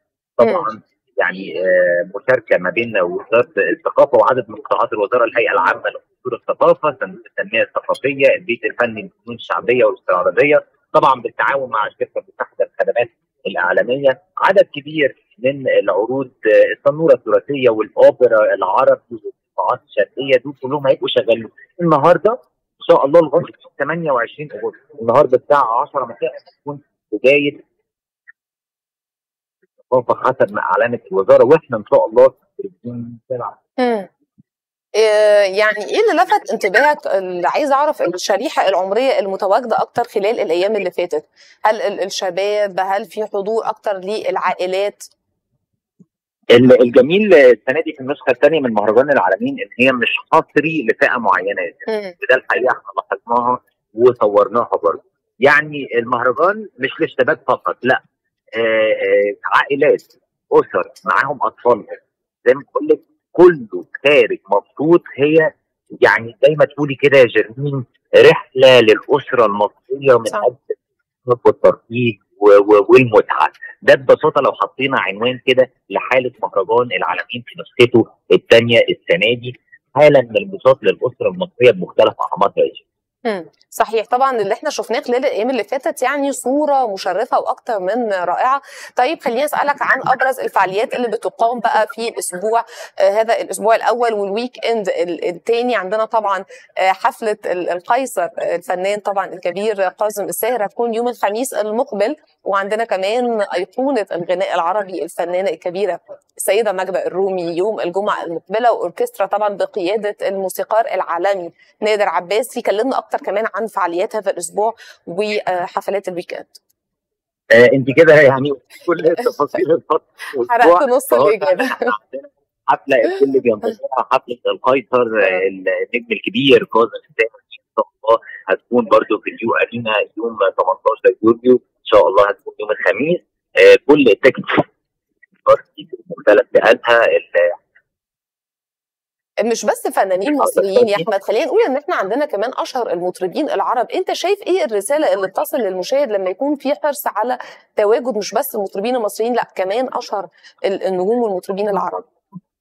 طبعا يعني مشاركة ما بين وزارة الثقافة وعدد من قطاعات الوزارة الهيئة العامة لقصور الثقافة، التنمية الثقافية، البيت الفني للفنون الشعبية والاستعراضيه، طبعا بالتعاون مع الشركة المتحدة للخدمات الاعلاميه، عدد كبير من العروض التنورة التراثيه والأوبرا العربي والقطاعات الشرقيه دول كلهم هيبقوا شغالين. النهارده إن شاء الله لغاية 28 اغسطس النهارده الساعة 10 مساء تكون بداية حسب ما اعلنت الوزارة وإحنا إن شاء الله يعني إيه اللي لفت انتباهك؟ اللي عايز أعرف الشريحة العمرية المتواجدة أكتر خلال الأيام اللي فاتت. هل الشباب هل في حضور أكتر للعائلات؟ الجميل السنة دي في النسخة الثانية من مهرجان العالمين إن هي مش حصري لفئة معينة. وده الحقيقة إحنا لاحظناها وصورناها برضه. يعني المهرجان مش للشباب فقط لا. آآ آآ عائلات أسر معاهم أطفال. زي ما بقول لك كله خارج مبسوط هي يعني زي ما تقولي كده يا جرمين رحلة للأسرة المصرية من أجل والترفيه والمتعة. ده ببساطة لو حطينا عنوان كده لحالة مهرجان العالمين في نسخته الثانية السنة دي حاله من الانبساط للأسرة المصرية بمختلف اعمارها صحيح. طبعا اللي إحنا شفناه خلال الأيام اللي فاتت يعني صورة مشرفة وأكتر من رائعة. طيب خليني أسألك عن أبرز الفعاليات اللي بتقام بقى في الأسبوع آه هذا الأسبوع الأول والويك اند الثاني عندنا طبعا آه حفلة القيصر الفنان طبعا الكبير قاسم الساهر هتكون يوم الخميس المقبل. وعندنا كمان أيقونة الغناء العربي الفنانة الكبيرة السيدة ماجده الرومي يوم الجمعة المقبلة. وأوركسترا طبعا بقيادة الموسيقار العالمي نادر عباس يكلمنا أكتر كمان عن فعاليات هذا الأسبوع وحفلات الويكند. آه أنت كده يعني كل تفاصيل الفصل حرقت نص الإجابة. حفلة الكل بينتظرها حفلة القيصر النجم الكبير كاظم الساهر إن شاء الله هتكون برضو في اليو أرينا يوم 18 يوليو إن شاء الله هتكون يوم الخميس. آه كل التكت مختلف بهاتها مش بس فنانين مصريين يا أحمد خلينا نقول إن إحنا عندنا كمان أشهر المطربين العرب. أنت شايف إيه الرسالة اللي بتصل للمشاهد لما يكون في حرص على تواجد مش بس المطربين المصريين لأ كمان أشهر النجوم والمطربين العرب؟